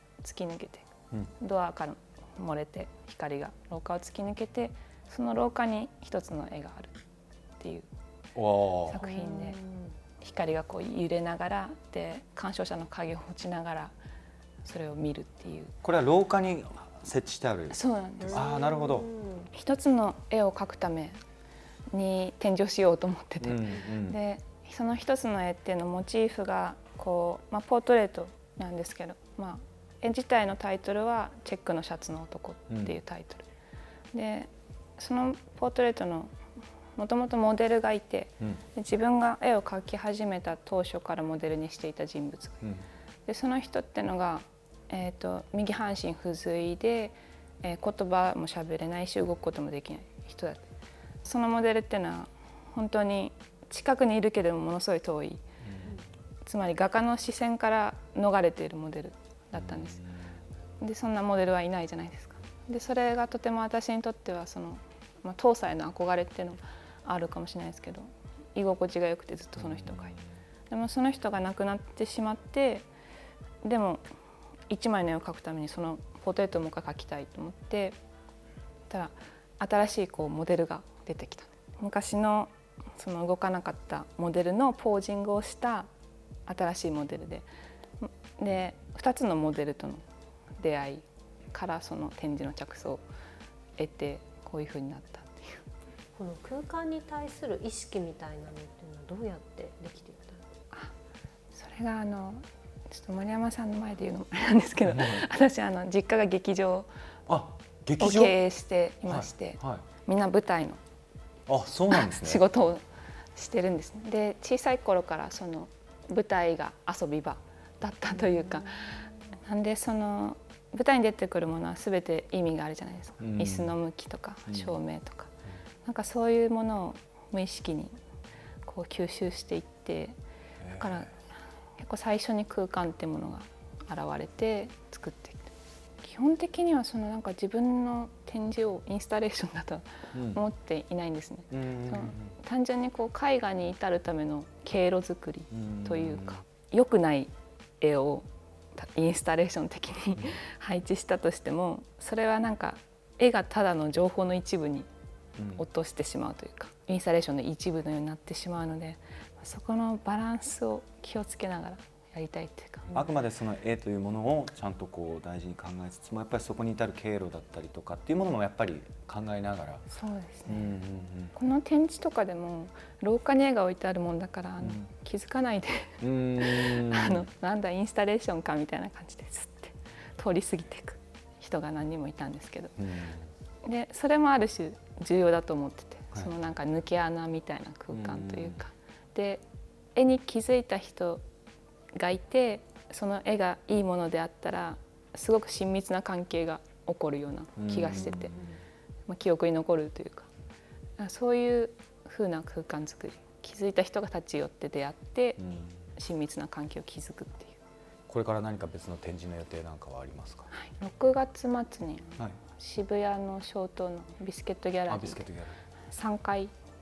突き抜けて、ドアから漏れて光が廊下を突き抜けてその廊下に一つの絵があるっていう作品で光がこう揺れながらで鑑賞者の影を落ちながらそれを見るっていう。これは廊下に設置してある。そうなんです。ああなるほど。一つの絵を描くために展示をしようと思ってて、うんうん、でその一つの絵っていうのモチーフがこう、まあ、ポートレートなんですけど、まあ、絵自体のタイトルは「チェックのシャツの男」っていうタイトル、うん、でそのポートレートのもともとモデルがいて、うん、自分が絵を描き始めた当初からモデルにしていた人物、うん、でその人ってのがえーと、右半身不随で、えー、言葉も喋れないし動くこともできない人だそのモデルっていうのは本当に近くにいるけれどもものすごい遠い、うん、つまり画家の視線から逃れているモデルだったんです。でそんなモデルはいないじゃないですか。でそれがとても私にとってはその、まあ、東西の憧れっていうのがあるかもしれないですけど居心地が良くてずっとその人がいる。でもその人が亡くなってしまってでも1枚の絵を描くためにそのポートもう一回描きたいと思ってたら新しいこうモデルが出てきた昔のその動かなかったモデルのポージングをした新しいモデルでで2つのモデルとの出会いからその展示の着想を得てこういうふうになったこの空間に対する意識みたいなのっていうのはどうやってできていったんですかそれがあのちょっと森山さんの前で言うのもあれなんですけど、私あの実家が劇場を経営していまして、はい。はい、みんな舞台のあそうなんですね。仕事をしてるんですね。で小さい頃からその舞台が遊び場だったというか、うん、なんでその舞台に出てくるものは全て意味があるじゃないですか、うん、椅子の向きとか照明とか、うん、なんかそういうものを無意識にこう吸収していってだから結構最初に空間ってものが現れて作っていく。基本的にはそのなんか自分の展示をインスタレーションだと思っていないんですね。うん、その単純にこう絵画に至るための経路作りというか、うん、良くない絵をインスタレーション的に 配置したとしてもそれはなんか絵がただの情報の一部に落としてしまうというか、インスタレーションの一部のようになってしまうのでそこのバランスを気をつけながらやりたいっていうか。あくまでその絵というものをちゃんとこう大事に考えつつもやっぱりそこに至る経路だったりとかっていうものもやっぱり考えながら。そうですね、うんうんうん、この展示とかでも廊下に絵が置いてあるもんだからあの、うん、気づかないで あのなんだインスタレーションかみたいな感じですって通り過ぎていく人が何人もいたんですけど、うん、でそれもある種重要だと思ってて、はい、そのなんか抜け穴みたいな空間というか。で絵に気づいた人がいてその絵がいいものであったらすごく親密な関係が起こるような気がしてて、まあ、記憶に残るというか。そういう風な空間作り気づいた人が立ち寄って出会って親密な関係を築くっていう。これから何か別の展示の予定なんかはありますか、はい、6月末に渋谷の小東のビスケットギャラリーで3回